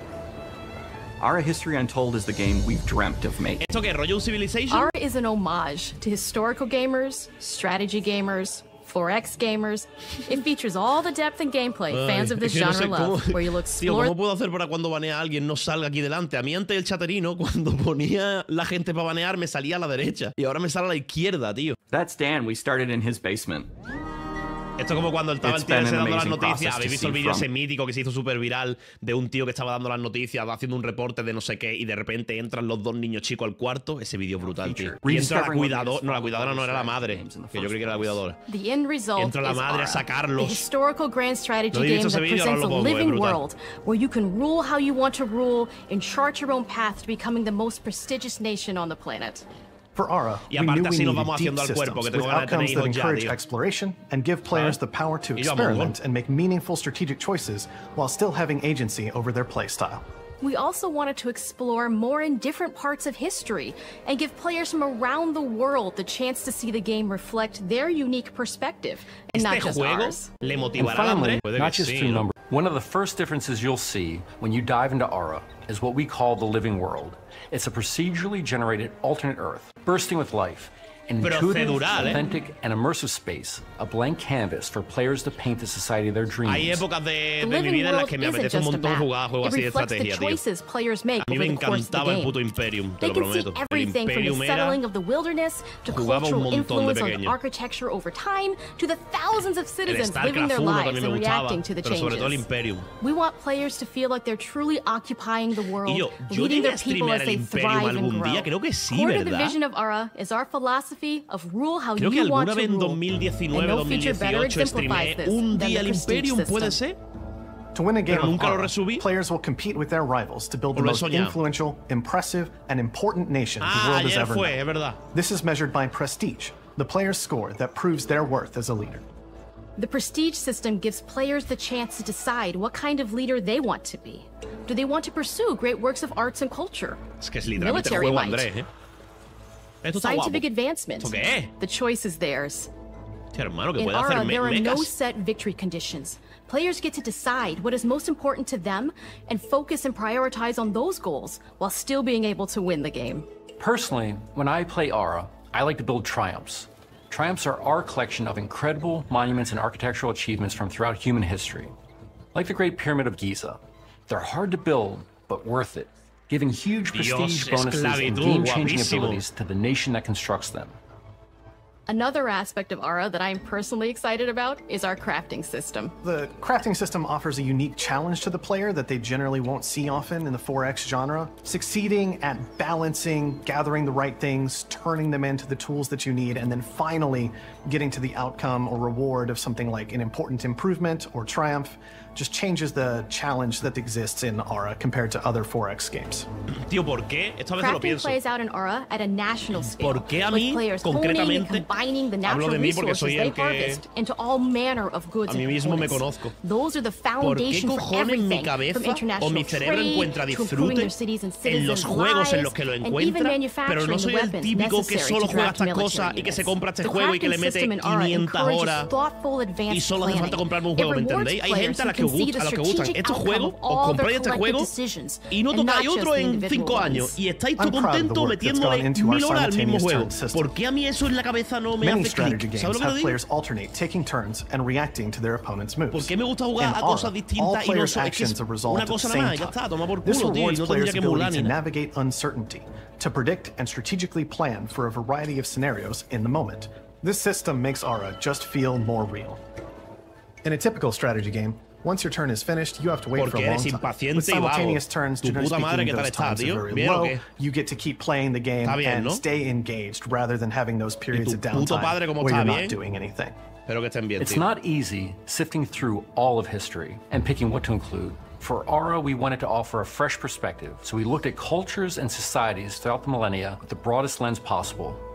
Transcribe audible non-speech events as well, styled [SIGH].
Ara History Untold is the game we've dreamt of making. ¿Esto qué? ¿Rollo un Civilization? Ara is an homage to historical gamers, strategy gamers, 4X gamers. It features all the depth and gameplay fans of this es que no genre sé cómo- love, where you'll Tío, explore ¿cómo puedo hacer para cuando banea a alguien no salga aquí delante? A mí antes el Chatterino, [LAUGHS] cuando ponía la gente para banear, me salía a la derecha. Y ahora me sale a la izquierda, tío. That's Dan. We started in his basement. Esto es como cuando estaba el tío ese an dando las noticias. Habéis to visto el vídeo ese mítico que se hizo súper viral de un tío que estaba dando las noticias, haciendo un reporte de no sé qué, y de repente entran los dos niños chicos al cuarto. Ese vídeo es brutal, tío. Y entra la cuidadora. No, la cuidadora no era la madre. Que yo creí que era la cuidadora. The end result Entra la madre a sacarlos. a historical grand strategy No he game visto that ese vídeo, ahora presents a lo pongo, es living brutal. world where you can rule how you want to rule and chart your own path to becoming the most prestigious nation on the planet. For Ara, Y we aparte knew we así nos needed vamos haciendo al cuerpo, que systems tengo with ganas de tener outcomes that hijos ya, encourage tío. exploration and give players the power to Y yo a mongol. experiment and make meaningful strategic choices while still having agency over their playstyle. We also wanted to explore more in different parts of history and give players from around the world the chance to see the game reflect their unique perspective and not just juego ours. And finally, not just sí, through ¿no? number, one of the first differences you'll see when you dive into Ara is what we call the living world. It's a procedurally generated alternate Earth, bursting with life. An intuitive, Procedural, ¿eh? authentic, and immersive space, a blank canvas for players to paint the society of their dreams. Hay épocas de, The de mi living vida en las world que me isn't apetece un just a montón map. jugar juegos así de estrategia, tío. choices players make A mí over me the course of the encantaba el puto Imperium, te They lo can see prometo. El everything from the Imperium era settling of the wilderness to Jugaba un cultural montón de influence on pequeño. architecture over time to the thousands of El citizens living StarCraft their 1 lives también me and gustaba, reacting to the pero sobre todo el changes. Imperium. We want players to feel like they're truly occupying the world, Y yo- yo leading llegué their a people streamear as el they Imperium thrive algún and grow. día, creo que sí, Core to the ¿verdad? Vision of Ara is our philosophy of rule how Creo you want alguna to vez en rule. 2019, and no feature better 2018 exemplifies streameé this un than día the el Prestige Imperium, ¿puede system. ser? To win a game Pero of nunca lo resubí. players will compete with their rivals to build the O lo he most soñado. influential, impressive, and important nation the Ah, world has ever fue, known. es verdad. This is measured by prestige, the player's score that proves their worth as a leader. The prestige system gives players the chance to decide what kind of leader they want to be. Do they want to pursue great works of arts and culture? Es que es literalmente Military juego might. Andrés, ¿eh? Esto está. Scientific advancement? ¿Esto qué es? The choice is theirs. Tío, hermano, que In puede Ara, there are no set victory conditions. Players get to decide what is most important to them and focus and prioritize on those goals while still being able to win the game. Personally, when I play Ara, I like to build triumphs. Triumphs are our collection of incredible monuments and architectural achievements from throughout human history. Like the Great Pyramid of Giza. They're hard to build, but worth it, giving huge Dios, prestige bonuses and game-changing guapísimo. abilities to the nation that constructs them. Another aspect of Ara that I'm personally excited about is our crafting system. The crafting system offers a unique challenge to the player that they generally won't see often in the 4X genre. Succeeding at balancing, gathering the right things, turning them into the tools that you need, and then finally getting to the outcome or reward of something like an important improvement or triumph just changes the challenge that exists in Aura compared to other 4X games. [CLEARS THROAT] Tío, ¿por qué? Esto a veces lo Crafting pienso. plays out in Aura at a national scale, ¿Por qué a with mí, concretamente, combining the hablo natural de mí porque resources soy they el que- harvest into all manner of goods A mí mismo me conozco. Those are the ¿Por qué cojones everything, mi from cabeza o international mi cerebro trade encuentra disfrute their cities and en los juegos en los que lo and even encuentra? Pero no soy el weapons típico que necessary solo juega estas cosas y que se compra este The juego y que le crafting mete system in Aura 500 encourages horas thoughtful advanced y solo hace falta planning. comprarme un It juego, ¿me rewards entendéis? Hay players gente a who la que, can see gust- the a los que gustan strategic estos outcome juegos, of os all their compráis este collective juego decisions, y no and tocáis not otro just the en individual 5 años ones. y estáis I'm tú proud of the contento work that's metiéndole gone into our mil horas al mismo simultaneous juego. turn system. ¿Por qué a mí eso en la cabeza no me Many hace strategy clic? games ¿Sabes lo que have te digo? players alternate taking turns and reacting to their opponent's moves. ¿Por qué me gusta jugar In a cosas Ara, all distintas y no players' so- es que es actions are resolved una at the cosa nada same más, ya time. está, toma por This culo, tío, y rewards no players' tendría que emular ability ni to nada. navigate uncertainty, to predict and strategically plan for a variety of scenarios in the moment. This system makes Ara just feel more real. In a typical strategy game, once your turn is finished, you have to wait Porque for a long eres time. impaciente With y vago. simultaneous turns, Tu generally puta madre, speaking, ¿qué tal those times tío? are very ¿Bien low. qué? You get to keep playing the game bien, and ¿no? stay engaged rather than having those periods of downtime padre cómo where you're bien? not doing anything. Espero que estén bien, It's tío. not easy sifting through all of history and picking what to include. For Ara, we wanted to offer a fresh perspective, so we looked at cultures and societies throughout the millennia with the broadest lens possible.